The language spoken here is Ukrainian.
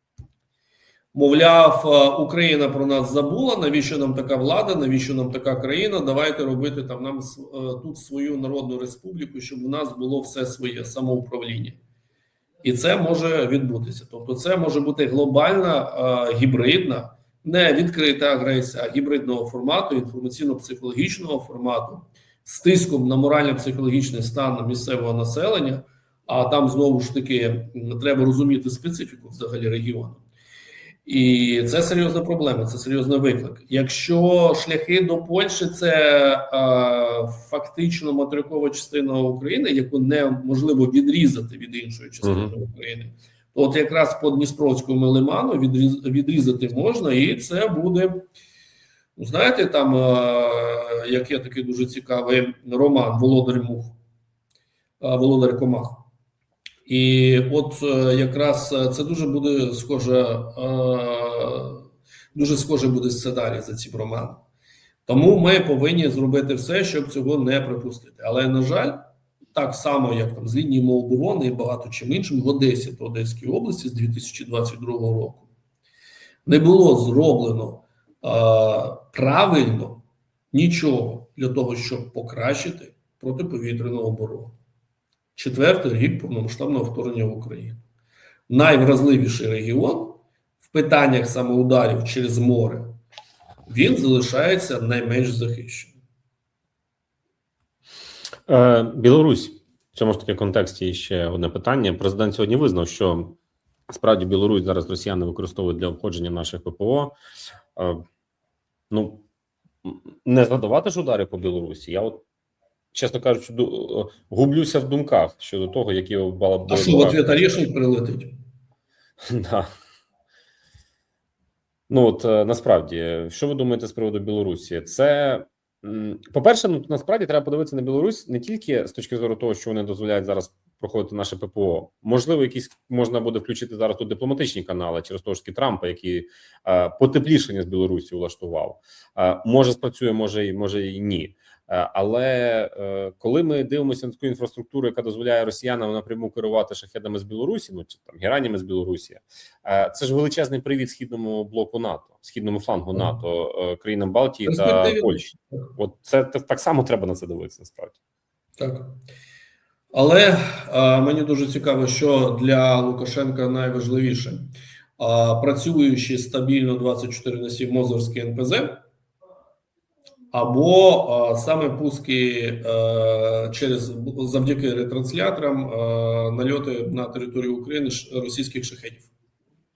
Мовляв, е, Україна про нас забула. Навіщо нам така влада? Навіщо нам така країна? Давайте робити там нам е, тут свою народну республіку, щоб у нас було все своє самоуправління. І це може відбутися. Тобто, це може бути глобальна е, гібридна, не відкрита агресія, а гібридного формату, інформаційно-психологічного формату, з тиском на морально-психологічний стан місцевого населення. А там знову ж таки треба розуміти специфіку взагалі регіону. І це серйозна проблема, це серйозний виклик. Якщо шляхи до Польщі це е, фактично материкова частина України, яку неможливо відрізати від іншої частини Мгм. України, то от якраз по Дністровському лиману відріз, відрізати можна, і це буде. Ну, Знаєте, там е, як є такий дуже цікавий роман Володар Мух, е, Володар Комах. І от е, якраз це дуже буде схоже, дуже схоже буде сценарій за цим романом. Тому ми повинні зробити все, щоб цього не припустити. Але на жаль, так само як там з лінії оборони і багато чим іншим в Одесі та Одеській області з 2022 року не було зроблено правильно нічого для того, щоб покращити протиповітряну оборону. Четвертий рік повномасштабного вторгнення в Україну. Найвразливіший регіон в питаннях самоударів через море він залишається найменш захищеним. Е, Білорусь в цьому ж таки контексті ще одне питання. Президент сьогодні визнав, що справді Білорусь зараз росіяни використовують для обходження наших ППО. Е, ну не задавати ж удари по Білорусі. Я от, чесно кажучи, е, гублюся в думках щодо того, які бала А що в ответ орешник прилетить? Да. Ну от е, насправді, що ви думаєте з приводу Білорусі? Це по-перше, ну насправді треба подивитися на Білорусь не тільки з точки зору того, що вони дозволяють зараз проходити наше ППО. Можливо, якісь можна буде включити зараз тут дипломатичні канали через того ж таки Трампа, який е, потеплішення з Білорусі влаштував. Е, може спрацює, може і може і ні. Е, Але е, коли ми дивимося на таку інфраструктуру, яка дозволяє росіянам напряму керувати шахедами з Білорусі, ну чи там геранями з Білорусі, е, це ж величезний привід східному блоку НАТО, східному флангу НАТО, е, країнам Балтії та Польщі. От це так само треба на це дивитися. Насправді Так. Але а, мені дуже цікаво, що для Лукашенка найважливіше а, працюючи стабільно 24 на 7 Мозорський НПЗ, або а, саме пуски е, через завдяки ретрансляторам е, нальоти на територію України російських шахедів.